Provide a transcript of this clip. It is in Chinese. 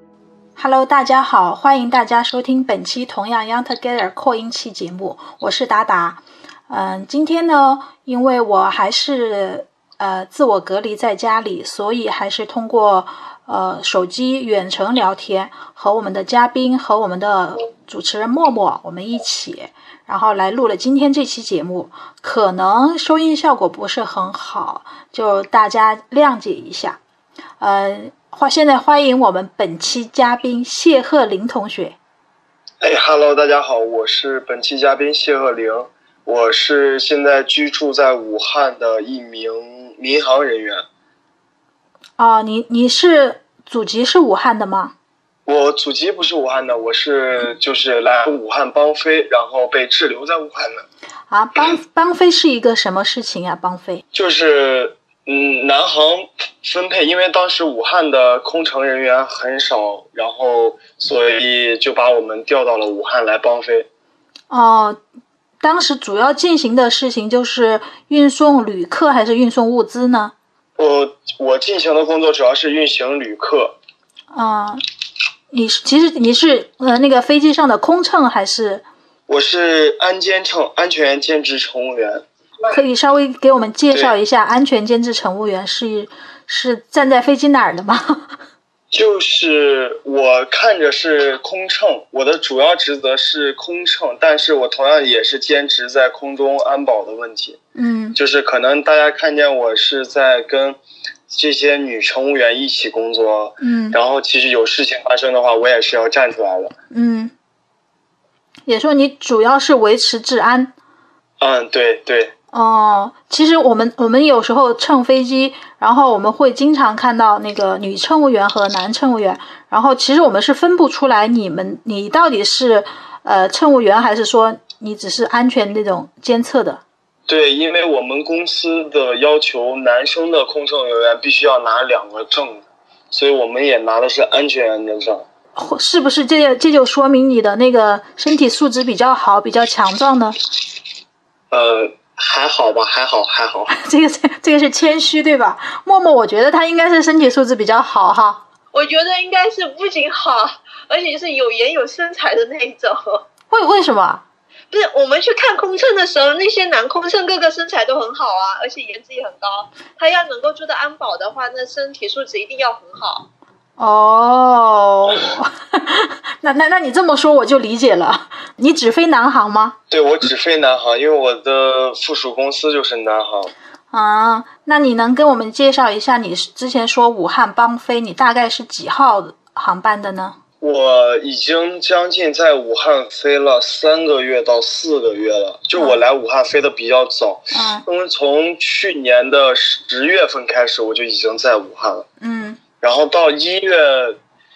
Hello，大家好，欢迎大家收听本期同样 Young Together 扩音器节目，我是达达。嗯，今天呢，因为我还是呃自我隔离在家里，所以还是通过呃手机远程聊天，和我们的嘉宾和我们的主持人默默我们一起，然后来录了今天这期节目，可能收音效果不是很好，就大家谅解一下。呃，欢现在欢迎我们本期嘉宾谢鹤林同学。哎，Hello，大家好，我是本期嘉宾谢鹤林，我是现在居住在武汉的一名民航人员。哦，你你是祖籍是武汉的吗？我祖籍不是武汉的，我是就是来武汉帮飞，然后被滞留在武汉的。啊，帮帮飞是一个什么事情呀？帮飞就是嗯，南航分配，因为当时武汉的空乘人员很少，然后所以就把我们调到了武汉来帮飞。哦，当时主要进行的事情就是运送旅客还是运送物资呢？我我进行的工作主要是运行旅客，啊、你是其实你是呃那个飞机上的空乘还是？我是安监乘安全兼职乘务员。可以稍微给我们介绍一下安全监制乘务员是是站在飞机哪儿的吗？就是我看着是空乘，我的主要职责是空乘，但是我同样也是兼职在空中安保的问题。嗯就是可能大家看见我是在跟这些女乘务员一起工作，嗯然后其实有事情发生的话，我也是要站出来的。嗯，也说你主要是维持治安。嗯，对对，哦，其实我们我们有时候乘飞机，然后我们会经常看到那个女乘务员和男乘务员，然后其实我们是分不出来你们你到底是呃乘务员还是说你只是安全那种监测的。对，因为我们公司的要求，男生的空乘人员必须要拿两个证，所以我们也拿的是安全员的证。是不是这这就说明你的那个身体素质比较好，比较强壮呢？呃，还好吧，还好，还好。这个这这个是谦虚对吧？默默，我觉得他应该是身体素质比较好哈。我觉得应该是不仅好，而且是有颜有身材的那一种。为为什么？不是我们去看空乘的时候，那些男空乘个个身材都很好啊，而且颜值也很高。他要能够做到安保的话，那身体素质一定要很好。哦，那那那你这么说我就理解了。你只飞南航吗？对我只飞南航，因为我的附属公司就是南航。啊，那你能跟我们介绍一下，你之前说武汉帮飞，你大概是几号航班的呢？我已经将近在武汉飞了三个月到四个月了，就我来武汉飞的比较早，嗯因为从去年的十月份开始我就已经在武汉了，嗯然后到一月